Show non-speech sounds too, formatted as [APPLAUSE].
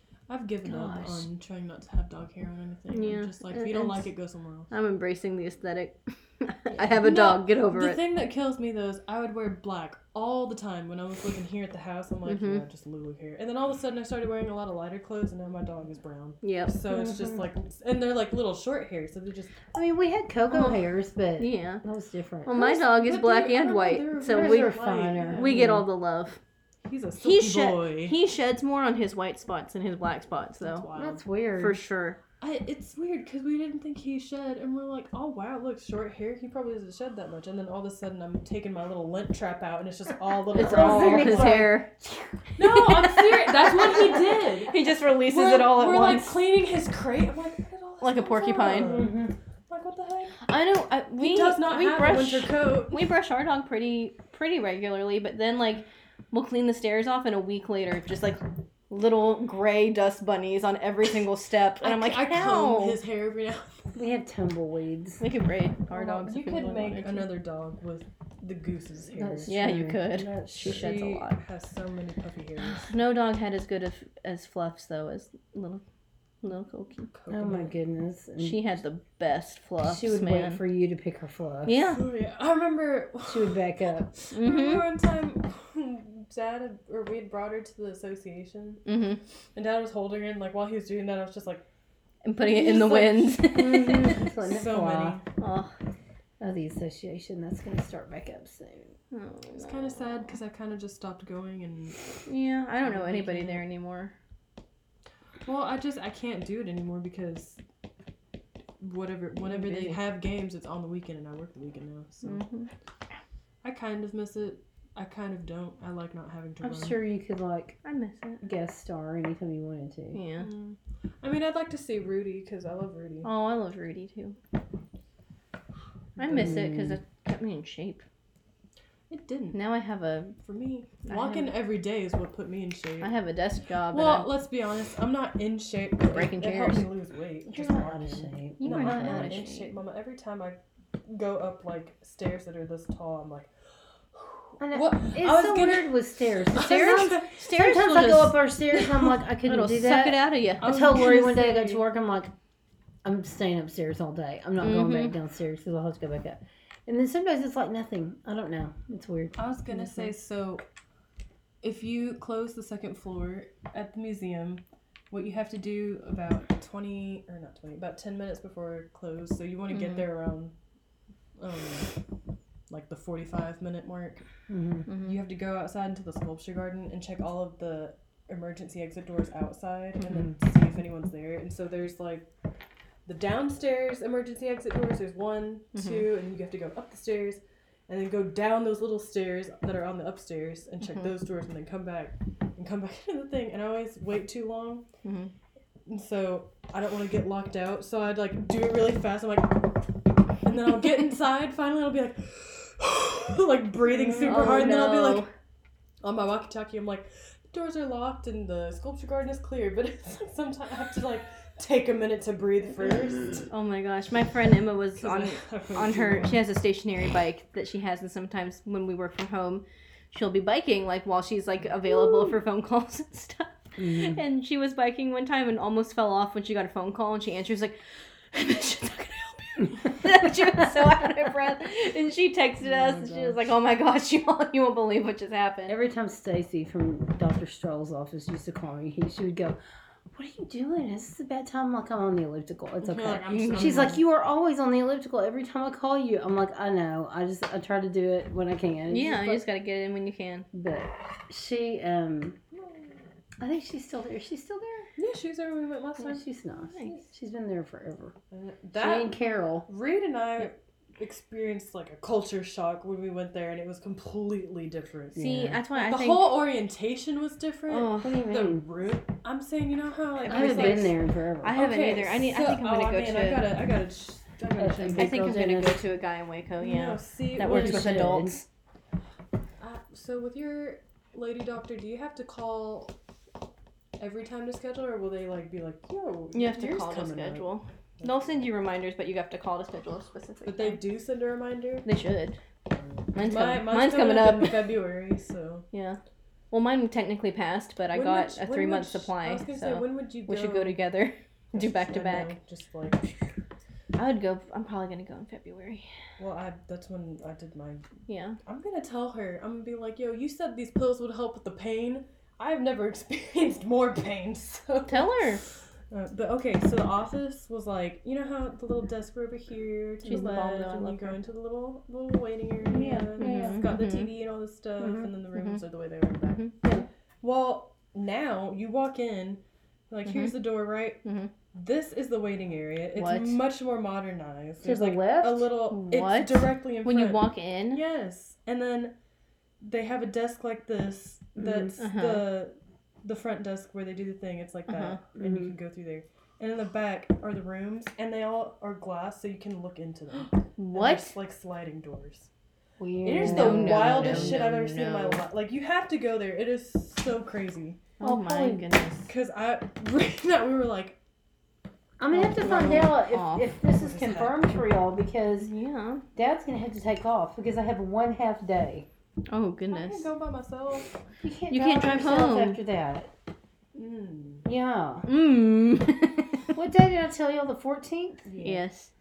I've given up Gosh. on trying not to have dog hair on anything. Yeah, I'm just like, if you it- don't it's- like it, go somewhere else. I'm embracing the aesthetic. [LAUGHS] I have a No, dog. Get over the it. thing that kills me though is I would wear black all the time when I was living here at the house. I'm like, Mhm. yeah, just Lulu hair. And then all of a sudden, I started wearing a lot of lighter clothes, and now my dog is brown. Yep. So it's Mm-hmm. just like, and they're like little short hair, so they just I mean, we had cocoa hairs, but Oh. Yeah. that was different. Well, my Hers- dog is but black they're- I and don't know, they're white, so Hers very we are light, finer. yeah. we get all the love. He's He a silky shed boy. he sheds more on his white spots than his black spots, That's though, wild. That's weird. for sure. I, it's weird because we didn't think he shed, and we're like, oh wow, look, short hair. He probably doesn't shed that much. And then all of a sudden, I'm taking my little lint trap out, and it's just [LAUGHS] all little. It's curls. all Frozen his McFly. hair. No, I'm serious. That's what he did. He just releases we're we're like cleaning his crate. I'm like, "Look at all this Like a stuff porcupine. up." Mhm. Like what the heck? I know. I, we he does not we have brush a winter coat. we brush our dog pretty pretty regularly, but then like we'll clean the stairs off, and a week later, just like little gray dust bunnies on every single step, and I'm like, I how? comb his hair every now. We had tumbleweeds. We could braid our Well, dogs. Oh, You if we could really make wanted to. another dog with the goose's hair. That's Yeah, you true. could. That's She true. sheds a lot. Has so many puffy hairs. [SIGHS] No dog had as good of, as fluffs though as little little Koki. Oh my Coconut. goodness. Mm. And She had the best fluffs, she would man. wait for you to pick her fluff. yeah. Oh yeah, I remember. She would back up. Mhm. [SIGHS] Remember one time, [LAUGHS] Dad had, or we had brought her to the association, Mm-hmm. and Dad was holding her, and like while he was doing that, I was just like, And putting it He's in the like- wind. [LAUGHS] Mm-hmm. [LAUGHS] Mhm. Just letting it so many. fly. oh, Oh, the association. That's going to start back up soon. oh, It's no. kind of sad because I kind of just stopped going, and Yeah, I don't know anybody there anymore. well, I just I can't do it anymore because whatever whenever they busy. have games, it's on the weekend, and I work the weekend now, so Mhm. I kind of miss it. I kind of don't. I like not having to I'm run. sure you could, like, I miss it. guest star anytime you wanted to. Yeah. Mm. I mean, I'd like to see Rudy because I love Rudy. Oh, I love Rudy too. I miss it because it kept me in shape. It didn't Now I have a for me. I Walking every day is what put me in shape. I have a desk job. Well, and let's be honest. I'm not in shape. but Breaking it, it helped chairs. me lose weight. Just Just out of walking. shape. You No, are I'm not not in in shape. shape, Mama. Every time I go up like stairs that are this tall, I'm like, I know. what? It's I was so gonna- weird with stairs. [LAUGHS] I was Stairs. gonna- I, stairs Sometimes will I just, go up our stairs and I'm like, I couldn't it'll do suck it that. out of you. I was told Lori gonna one day I got say- to work, I'm like, I'm staying upstairs all day. I'm not Mhm. Mm-hmm. going back downstairs because I'll have to go back up. And then sometimes it's like nothing. I don't know. It's weird. I was gonna say so. If you close the second floor at the museum, what you have to do about twenty or not twenty, about ten minutes before close. So you want to Mhm. get there around, um, like the forty-five minute mark. hmm Mhm. You have to go outside into the sculpture garden and check all of the emergency exit doors outside and then see if anyone's there. And so there's like the downstairs emergency exit doors, there's one, Mhm. two, and you have to go up the stairs and then go down those little stairs that are on the upstairs and check Mhm. those doors and then come back and come [LAUGHS] back into the thing. And I always wait too long. Mhm. And so I don't want to get locked out. So I'd like do it really fast. I'm like, and then I'll get inside. Finally, I'll be like, [GASPS] like breathing super Oh, hard. And then I'll be no. like, on my walkie-talkie, I'm like, the doors are locked and the sculpture garden is clear, but [LAUGHS] it's like sometimes I have to like take a minute to breathe first. Oh my gosh, my friend Emma was [LAUGHS] 'Cause on I- I've been on too her. long. She has a stationary bike that she has, and sometimes when we work from home, she'll be biking like while she's like available for phone calls and stuff. Mm-hmm. And she was biking one time and almost fell off when she got a phone call, and she answers like, "She's not gonna help you." [LAUGHS] she was so out of breath. And she texted Oh us my and she gosh. was like, oh my gosh, [LAUGHS] you won't, you won't believe what just happened. Every time Stacy from Dr. Stroll's office used to call me, he, she would go, What are you doing? Is this a bad time? I'm like, I'm on the elliptical. It's You're okay. like, I'm just- She's like, You are always on the elliptical every time I call you. I'm like, I know. I just, I try to do it when I can. And she's Yeah, like- you just gotta get it in when you can. but she, um, I think she's still there. She's still there? [LAUGHS] Yeah, she was there when we went last Yeah, time. Uh, she's not. Nice. She's been there forever. That she and Carol. Reed and I experienced like a culture shock when we went there, and it was completely different. See, Yeah. that's why I the think. whole orientation was different. oh, What do you [LAUGHS] The [LAUGHS] mean? route. I'm saying, you know how like I haven't there's, like, been there in forever. I haven't Okay, either. I need. I so- think I'm gonna oh, go I mean, to. I gotta. I gotta. Sh- I Uh, gotta and check. I think I'm gonna Girls go Dinner. to a guy in Waco. No, Yeah, see, that well, works with should. adults. uh, so with your lady doctor, do you have to call every time to schedule, or will they like be like, yo, You have to yours call to coming up? schedule. They'll send you reminders, but you have to call to schedule a specific. But they time. do send a reminder. They should. Mine's, My- coming, mine's coming up. in February, so yeah. Well, mine technically passed, but [LAUGHS] I When got would- a when three month would sh- supply. I was gonna so say, when would you? Go? we should go together, do back to I know, back. Just like, I would go. I'm probably gonna go in February. well, I that's when I did mine. Yeah. I'm gonna tell her. I'm gonna be like, yo, you said these pills would help with the pain. I've never [LAUGHS] experienced more pain, so. Tell her. Uh, but okay, so the office was like, you know how the little desk were over here to She's the the ball left, though, I and you love go her. into the little little waiting area. Yeah, and yeah. It's got the Mhm. TV and all this stuff, Mhm. and then the Mhm. rooms are the way they were in the back. Mhm. Yeah. Well, now you walk in, like here's the door, right? Mhm. This is the waiting area. It's What? much more modernized. To There's the like left? a little. What? It's directly in When you front. walk in. Yes, and then they have a desk like this. That's Mhm. Uh-huh. the the front desk where they do the thing. It's like Uh-huh. that, and you can go through there. And in the back are the rooms, and they all are glass, so you can look into them. And What? there's, like sliding doors. Weird. It is No, the no, wildest no, shit I've no, ever seen in my no. life. Like you have to go there. It is so crazy. Oh my holy- goodness. Cause I [LAUGHS] that we were like, I'm gonna have to find Oh, out off. if, if this is What is confirmed for y'all because Yeah. Dad's gonna have to take off because I have one half day. Oh I goodness. can go by myself. You can't. You can't drive yourself home. after that. Mm, Yeah. [LAUGHS] Mmm. What day did I tell y'all? The 14th. yes.